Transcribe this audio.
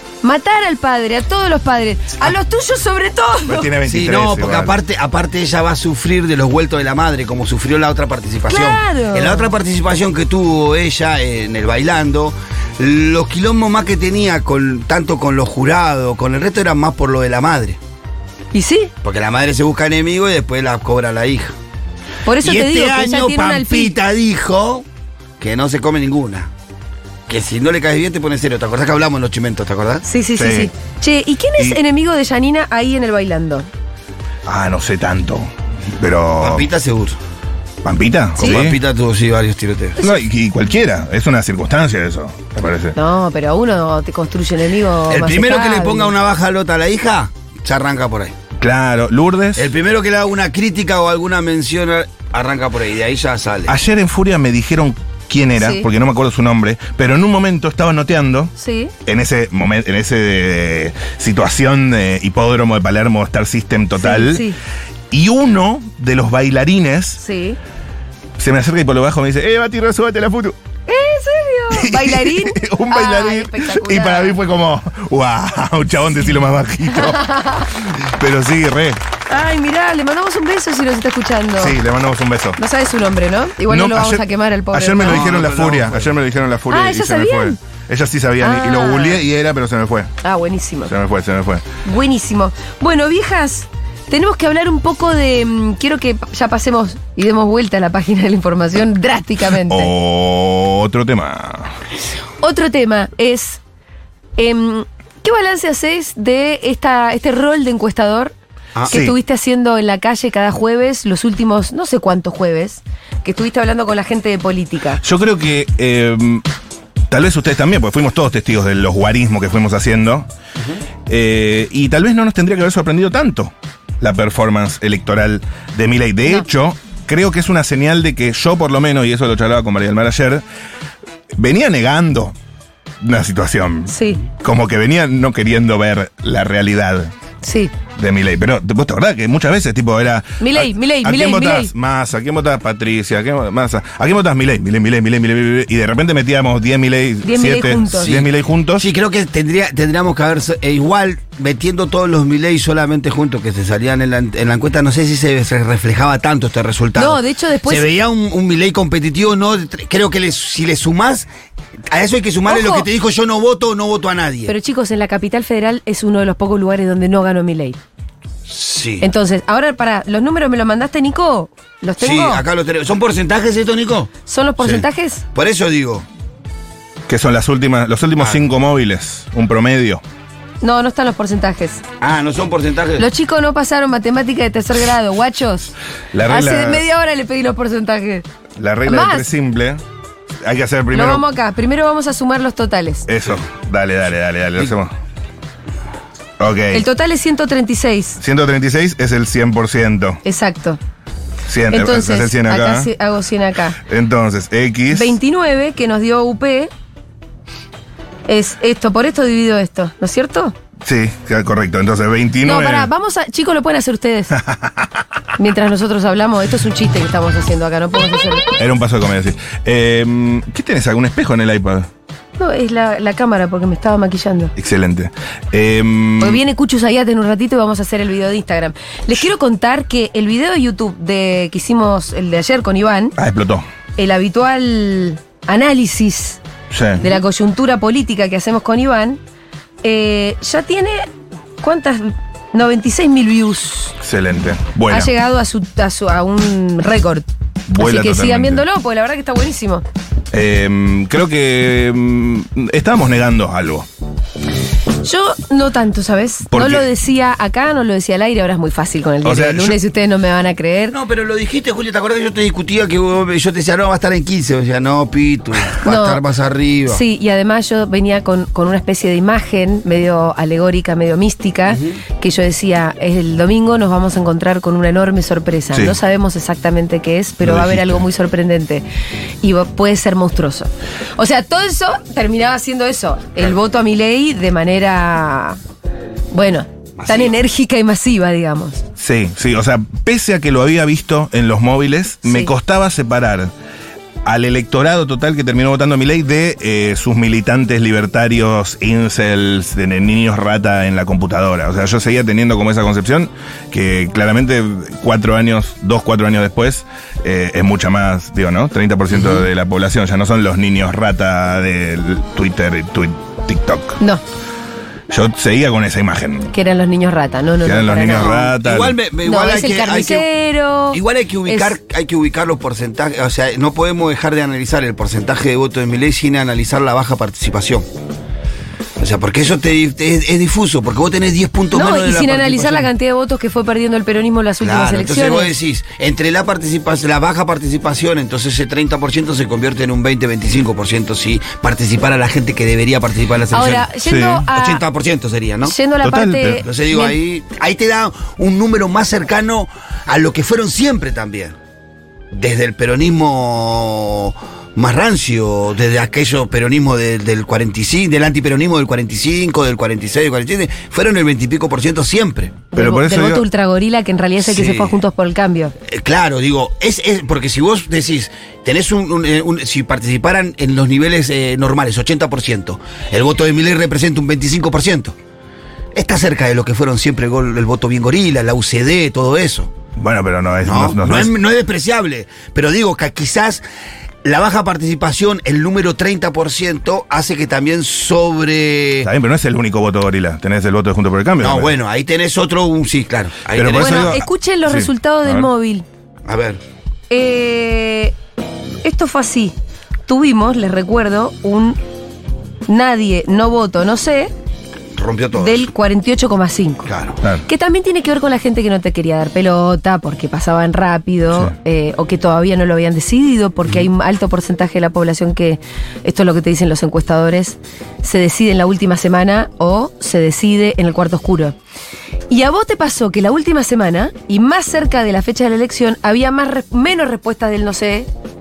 matar al padre, a todos los padres, a los tuyos sobre pero todo. pues tiene 23. Sí, no, porque igual. aparte, aparte ella va a sufrir de los vueltos de la madre, como sufrió la otra participación. Claro. En la otra participación que tuvo ella en el bailando, los quilombos más que tenía, con, tanto con los jurados, con el resto, eran más por lo de la madre. Y sí, Porque la madre se busca enemigo y después la cobra la hija. por eso y te este digo que ya año tiene un alfil. Pampita dijo que no se come ninguna. Que si no le caes bien te pone cero. ¿Te acordás que hablamos en los chimentos, te acordás? Sí, sí, sí, sí, Sí. Che, ¿y quién es Y- enemigo de Janina ahí en el bailando? Ah, no sé tanto. Pero. Pampita seguro. ¿Pampita? Con Sí. Pampita tuvo sí varios tiroteos. No, y, y cualquiera. Es una circunstancia eso, me parece. No, pero uno te construye enemigo. El más primero que le estable. ponga una baja lota a la hija, se arranca por ahí. Claro, Lourdes. El primero que le haga una crítica o alguna mención, arranca por ahí. De ahí ya sale. Ayer en Furia me dijeron quién era, Sí. porque no me acuerdo su nombre, pero en un momento estaba noteando. Sí. En ese momento, en ese eh, situación de hipódromo de Palermo Star System total. Sí, Y uno de los bailarines sí. sí. se me acerca y por lo bajo me dice, eh, Bati, resúbete la foto. ¿En serio? ¿Bailarín? un Ay, bailarín. espectacular. y para mí fue como, wow, chabón, decilo más bajito. Pero sí, re. Ay, mirá, le mandamos un beso si nos está escuchando. Sí, le mandamos un beso. No sabe su nombre, ¿no? Igual no, No, lo vamos ayer- a quemar al pobre. Ayer me ¿no? lo No, dijeron la no, furia. no, ayer me lo dijeron la furia Ah, y ¿ellos se me fue. sabían? Ellas sí sabían y- y Ah. lo googleé y era, pero se me fue. Ah, buenísimo. Se me fue, se me fue. Buenísimo. Bueno, viejas, tenemos que hablar un poco de. mm, quiero que ya pasemos y demos vuelta a la página de la información drásticamente. Oh. Otro tema. Otro tema es. em, ¿Qué balance haces de esta, este rol de encuestador Ah, que sí. estuviste haciendo en la calle cada jueves, los últimos no sé cuántos jueves, que estuviste hablando con la gente de política? Yo creo que eh, tal vez ustedes también, porque fuimos todos testigos de los guarismos que fuimos haciendo. Eh, y tal vez no nos tendría que haber sorprendido tanto la performance electoral de Milei. De No. hecho, creo que es una señal de que yo, por lo menos, y eso lo charlaba con María del Mar ayer, venía negando una situación. Sí, Como que venía no queriendo ver la realidad. sí. De Milei. Pero ¿te- vos te acordás que muchas veces, tipo, era. Milei, ¿a- Milei, ¿A Milei, quién Milei. votás? Massa, ¿a quién votás Patricia? ¿A quién votás Massa? ¿A quién votás Milei? Milei, Milei, Milei, Milei, Milei. Y de repente metíamos 10 Milei, 10 Milei 7, juntos. 10 Milei juntos. Sí, creo que tendría, tendríamos que haber, e igual, metiendo todos los Milei solamente juntos que se salían en la, en la encuesta, no sé si se, se reflejaba tanto este resultado. No, de hecho, después- Se veía un, un Milei competitivo, no creo que le- si le sumás, a eso hay que sumarle Ojo. lo que te dijo yo no voto, no voto a nadie. Pero chicos, en la capital federal es uno de los pocos lugares donde no ganó mi ley. sí. Entonces, ahora para los números me los mandaste, Nico. ¿Los tengo? Sí, acá lo tenemos. ¿Son porcentajes esto, Nico? ¿Son los porcentajes? Por eso digo. Que son las últimas, los últimos Ah. 5 móviles, un promedio. No, no están los porcentajes. Ah, no son porcentajes. Los chicos no pasaron matemática de tercer grado, guachos. La Hace regla, media hora le pedí los porcentajes. la regla Más. de tres simple. Hay que hacer No primero. vamos acá. Primero vamos a sumar los totales. Eso. Dale, dale, dale, dale, lo hacemos. El Ok. total es 136. 136 es el 100%. Exacto. 100, Entonces, es el 100 acá, acá. sí hago 100 acá. Entonces, X. 29 que nos dio UP es esto, por esto divido esto, ¿no es cierto? Sí, ya, correcto. Entonces, 29. No, pará, vamos a. Chicos, lo pueden hacer ustedes. Mientras nosotros hablamos, esto es un chiste que estamos haciendo acá, no podemos hacerlo. Era un paso de comedia, sí. Eh, ¿Qué tenés? ¿Algún espejo en el iPad? No, es la, la cámara porque me estaba maquillando. Excelente. Em, Porque viene Cuchu Zayat en un ratito y vamos a hacer el video de Instagram. Les quiero contar que el video de YouTube de, que hicimos el de ayer con Iván, Ah, explotó. el habitual análisis Sí. de la coyuntura política que hacemos con Iván, eh, ya tiene. ¿Cuántas 96 mil views. Excelente. Bueno. Ha llegado a, su, a, su- a un récord. Vuela Así que sigan totalmente. viéndolo, porque la verdad que está buenísimo. Eh, creo que mm, estábamos negando algo. Yo no tanto, ¿sabes? ¿Por No qué? lo decía acá, no lo decía al aire, ahora es muy fácil con el O diario sea, del lunes yo- y ustedes no me van a creer. No, pero lo dijiste, Julio, ¿te acuerdas que yo te discutía que vos- yo te decía, no, va a estar en 15? O sea, no, Pitu, va No. a estar más arriba. Sí, y además yo venía con, con una especie de imagen medio alegórica, medio mística, que yo decía, el domingo nos vamos a encontrar con una enorme sorpresa. Sí. No sabemos exactamente qué es, pero Lo va a haber dijiste. algo muy sorprendente. Y va- puede ser monstruoso. O sea, todo eso terminaba siendo eso, el voto a mi ley de manera, bueno, tan enérgica y masiva, digamos. Sí, sí, o sea, pese a que lo había visto en los móviles, me Sí. costaba separar al electorado total que terminó votando a mi ley de eh, sus militantes libertarios, incels, de ne- niños rata en la computadora. O sea, yo seguía teniendo como esa concepción que claramente cuatro años, dos, cuatro años después, eh, es mucha más, digo, ¿no? 30% de la población, ya no son los niños rata del Twitter y twi- TikTok. No, Yo seguía con esa imagen. que eran los niños rata, no, no. Que eran no, los para niños nada. rata. Ah, Igual, me- me- No, igual es hay, el que, hay que- carnicero, igual hay que ubicar, es- hay que ubicar los porcentajes, o sea, no podemos dejar de analizar el porcentaje de voto de Milei sin analizar la baja participación. O sea, porque eso te, te- es, es difuso, porque vos tenés 10 puntos menos No, de y la sin analizar la participación. cantidad de votos que fue perdiendo el peronismo en las últimas Claro, entonces vos elecciones. decís, entre la participación, la baja participación, entonces ese 30% se convierte en un 20-25% si participara la gente que debería participar en las elecciones. Ahora, ah, yendo Sí. a. 80% sería, ¿no? Yendo a la Total, parte. pero- Entonces digo, bien, ahí, ahí te da un número más cercano a lo que fueron siempre también. Desde el peronismo más rancio, desde aquellos peronismos del- del 45, del antiperonismo del 45, del 46, del 47, fueron el 20 y pico por ciento siempre. Pero del, por vo- eso del voto digo- ultragorila, que en realidad es el que Sí. se fue a juntos por el cambio. Eh, Claro, digo, es, es- porque si vos decís, tenés un, un- eh, un- si participaran en los niveles eh, normales, 80%, el voto de Milei representa un 25%. Está cerca de lo que fueron siempre el, gol- el voto bien gorila, la UCD, todo eso. Bueno, pero no es... No, no- no- no no es, es- no es despreciable, pero digo que quizás la baja participación, el número 30%, hace que también sobre... Está bien, pero no es el único voto gorila. Tenés el voto de Junto por el Cambio. Eh. No, también. bueno, ahí tenés otro, un, sí, claro. Ahí Pero por tenés- eso Bueno, digo- escuchen los Sí, resultados a del ver. móvil. a ver, Eh, esto fue así. Tuvimos, les recuerdo, un nadie, no voto, no sé, rompió todo. del 48,5. Claro. Claro. Que también tiene que ver con la gente que no te quería dar pelota, porque pasaban rápido, Sí. eh, o que todavía no lo habían decidido, porque hay un alto porcentaje de la población que, esto es lo que te dicen los encuestadores, se decide en la última semana o se decide en el cuarto oscuro. Y a vos te pasó que la última semana, y más cerca de la fecha de la elección, había más res- menos respuestas del no sé